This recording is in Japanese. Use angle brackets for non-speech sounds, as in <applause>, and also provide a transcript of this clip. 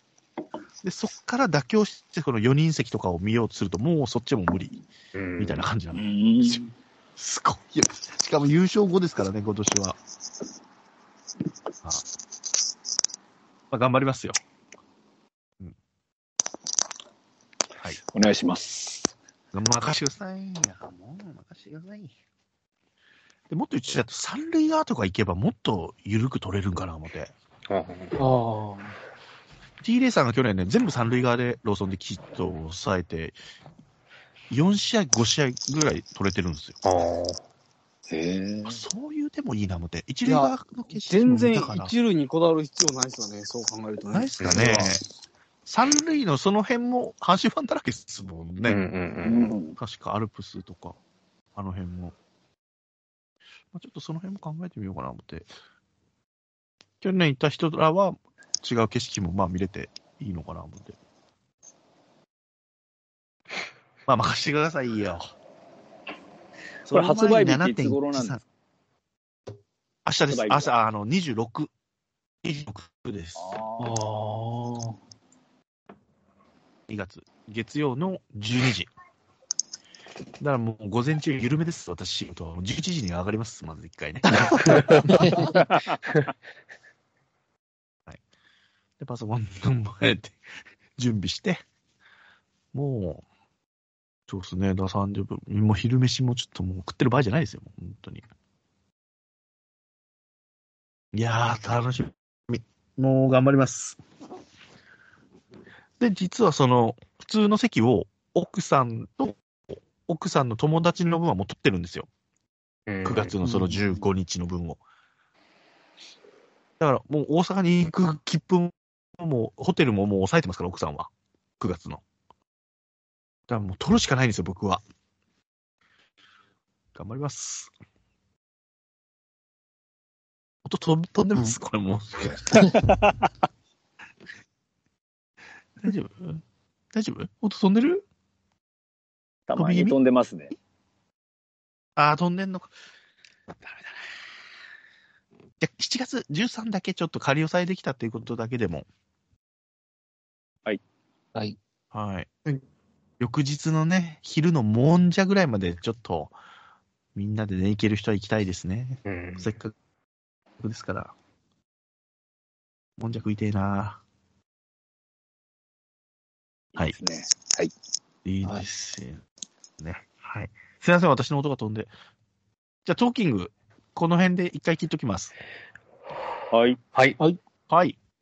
で、そっから妥協して、この4人席とかを見ようとすると、もうそっちも無理、えうんみたいな感じなうの。ん。すごいよ。しかも優勝後ですからね、今年は。はいまあ、頑張りますよ。お願いします。任してください。いや、もう任してください。でもっと言っちゃうと、三塁側とか行けばもっと緩く取れるんかな、思って。うん。あ T レイさんが去年ね、全部三塁側でローソンできちっと抑えて、4試合、5試合ぐらい取れてるんですよ。あーへえあそういう手もいいな、思って。一塁側の決勝全も然見たから。一塁にこだわる必要ないですよね。そう考えるとね。ないっすかねうん。三塁のその辺も阪神ファンだらけですもんね。うんううんうん。ん。確かアルプスとか、あの辺も。まあ、ちょっとその辺も考えてみようかな、思って。去年行った人らは違う景色もまあ見れていいのかな、思って。 <laughs> まあ任してくださいよ。これ発売日その前にっていつ頃なんですか明日で発す。売日明日、あの、26。26です。あ。ああ。 2月。月曜の12時。だからもう午前中緩めです、私仕事は。もう11時には上がります、まず一回ね。 <laughs> はい。で、パソコンの前で、準備して、もう、そうですね、だから30分、もう昼飯もちょっともう食ってる場合じゃないですよ、もう本当に。いやー、楽しみ。もう頑張ります。で、実はその、普通の席を奥さんと、奥さんの友達の分はもう取ってるんですよ。9 9月のそのうん15日の分を。だからもう大阪に行く切符ももう、ホテルももう抑えてますから、奥さんは。9月の。だからもう取るしかないんですよ、僕は。頑張ります。音飛飛んでます、これ <laughs> もう。大丈夫大丈夫音飛んでるたまに飛んでますね。ああ、飛んでんのか。ダメだな。じゃあ7月13だけちょっと仮押さえできたっていうことだけでも、はい。はい。はい翌日のね、昼のもんじゃぐらいまでちょっと、みんなでね、行ける人は行きたいですね。うんせっかくですから。もんじゃ食いてえな。はいですね。いいですよね。はい。すいません、私の音が飛んで。じゃあ、トーキング、この辺で一回切っときます。はい。はい。はい。